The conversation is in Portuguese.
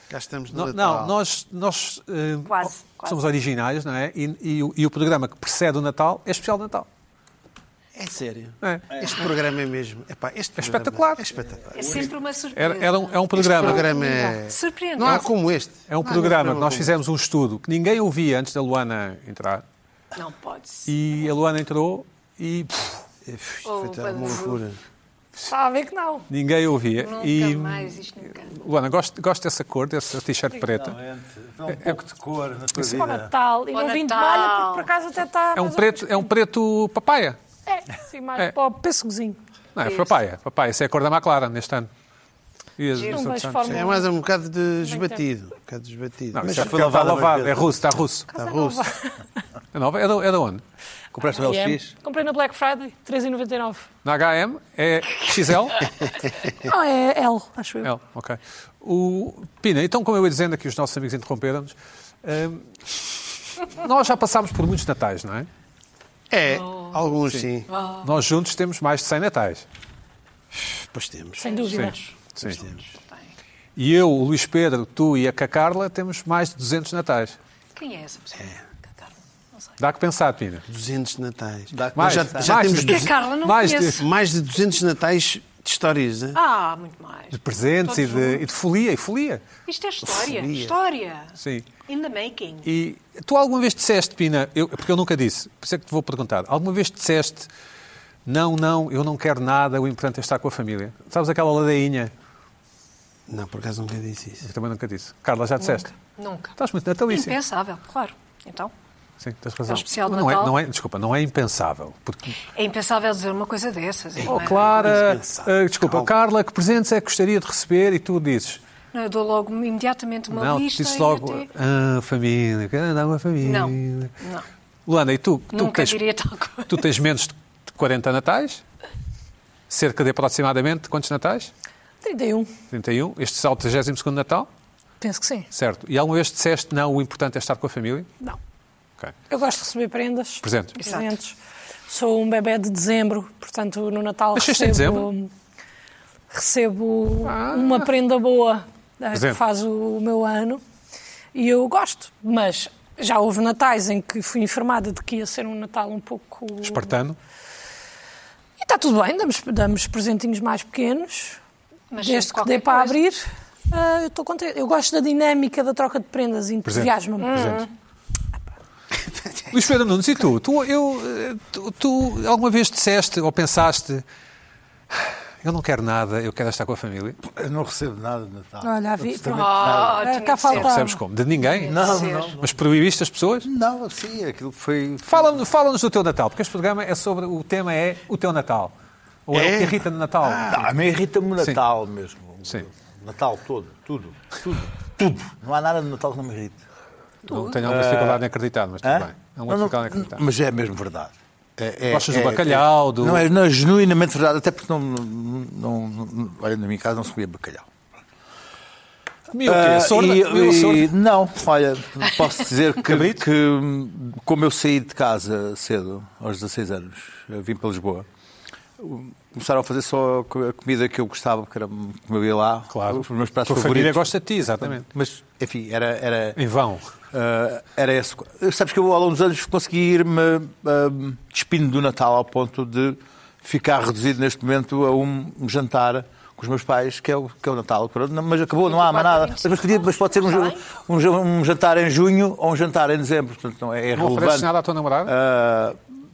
Cá estamos no no- Natal. não, nós, nós eh, Quase, quase. somos originais, não é? E, e o- e o programa que precede o Natal é especial de Natal. É sério. não é? Este programa é mesmo. Epá, este É programa espetacular. É espetacular. É sempre uma surpresa. Era, era um, é um Este programa. programa é. Surpreendente. Não há como este. É um Não há programa que nós como fizemos um estudo que ninguém ouvia antes da Luana entrar. Não pode ser. E a Luana entrou e pff, este. Uf, Oh, Isto foi é uma Pedro. loucura. Está Ah, a ver que não. ninguém ouvia. Nunca e, um- mais, isto nunca. Luana, gosto, gosto dessa cor, dessa t-shirt preta. Exatamente. Dá um pouco de cor na tua Para o vida. Natal. E Para não vim de Natal. malha porque por acaso até está. É um, mais ou preto, é um preto papaya. menos. É, sim, mais É. para o pescozinho. Não, é Isso. papaya. Papaya, essa é a cor da McLaren neste ano. E as- Não vejo Santos. forma. É mais um bocado desbatido. Um bocado desbatido. Não, Mas isso é foi porque está lavada umas lavado, é vezes. russo, está russo. está russo. É nova? É de, é de onde? Compraste um E é- LX? Comprei na Black Friday, 3,99. Na HM? É XL? Não, é L, acho eu. L, ok. O, Pina, então, como eu ia dizendo, aqui os nossos amigos interromperam-nos. hum, nós já passámos por muitos natais, não é? É, alguns sim. Nós juntos temos mais de 100 natais. Depois temos. Sem dúvida. Sim. E eu, o Luís Pedro, tu e a Cacarla temos mais de 200 natais. Quem é essa pessoa? Catarina, Não sei. Dá que pensar, Pina. 200 natais. Dá- Nós Mais, já, já mais temos de- Porque a Carla não mais de- conhece. mais de 200 natais de histórias, né? Ah, muito mais. De presentes e Todos de, e de folia, e folia. Isto é Folia. história. História. Sim. é In the making. E tu alguma vez disseste, Pina, eu- porque eu nunca disse, por isso é que te vou perguntar, alguma vez disseste, não, não, eu não quero nada, o importante é estar com a família? Sabes aquela ladainha? Não, por acaso nunca disse isso. Eu também nunca disse. Carla, já disseste? Nunca. Estás muito natalícia. Impensável, claro. Então, Sim, tens razão. É especial de não, é, Natal. não é, desculpa, não é impensável. Porque, é impensável dizer uma coisa dessas. oh, não é? Clara, Impensável. ah, desculpa, Calma. Carla, que presentes é que gostaria de receber? E tu dizes, Não, eu dou logo imediatamente uma não, tu lista. dizes e logo, até- ah, família, quero andar com a família. Não, não. Luana, e tu? tu Nunca tens, diria tal coisa. Tu tens menos de 40 natais? Cerca de aproximadamente quantos natais? 31, 31. Este será o 32 Natal, penso que sim. certo. E alguma vez disseste, não, o importante é estar com a família? Não. Ok. Eu gosto de receber prendas. Presentes. Exato. Presentes. Sou um bebê de dezembro, portanto no Natal Nasceste em Ah. recebo, recebo uma prenda boa eh, que Presente. faz o meu ano e eu gosto, mas já houve natais em que fui informada de que ia ser um Natal um pouco... Espartano? E está tudo bem, damos, damos presentinhos mais pequenos, Mas Desde que qualquer dê para coisa. abrir, ah, eu estou contente. Eu gosto da dinâmica da troca de prendas, entusiasmo-me. Presente. Luís Pedro Nunes, e tu? Tu, eu, eh, tu? tu alguma vez disseste ou pensaste, eu não quero nada, eu quero estar com a família? Eu não recebo nada de Natal. Olha, vi- Absolutamente Ah, nada. Ah, tinha cá de ser. falta- Não Percebes como? De ninguém? Não, ser. não. Mas proibiste as pessoas? Não, sim, aquilo foi. Fala- Fala-nos do teu Natal, porque este programa é sobre, o tema é o teu Natal. Ou é, o É? que irrita no Natal. Não, Ah, a mim irrita-me o Sim. Natal mesmo. Sim. O Natal todo, tudo, tudo, tudo. Não há nada de Natal que não me irrite. Não tenho alguma dificuldade em acreditar, mas tudo Ah. Hã? bem. É uma Não, não, dificuldade em acreditar. Mas é mesmo verdade. É, é- Gostas do é- bacalhau, é- do- Não, é, não é genuinamente verdade, até porque não, não, não- não- Olha, na minha casa não se comia bacalhau. Comi o quê? Sorda? Ah, e- Comi o e- sorda? não, olha, posso dizer que, que, hum, como eu saí de casa cedo, aos 16 anos, eu vim para Lisboa, hum, começaram a fazer só a comida que eu gostava, que era como eu ia lá, Claro. os meus pratos tua família favoritos. gosta de ti, exatamente. Mas, enfim, era, era, Em vão. ah, era esse. Sabes que eu, ao longo dos anos, consegui ir-me ah, despindo do Natal ao ponto de ficar reduzido neste momento a um jantar com os meus pais, que é o, que é o Natal. Pronto, não- Mas acabou, não há mais nada. Mas, mas podia- mas pode Tá ser um, ja- um ja- um jantar em junho ou um jantar em dezembro. Portanto, não é, é Não ofereces relevante. nada à tua namorada? Ah,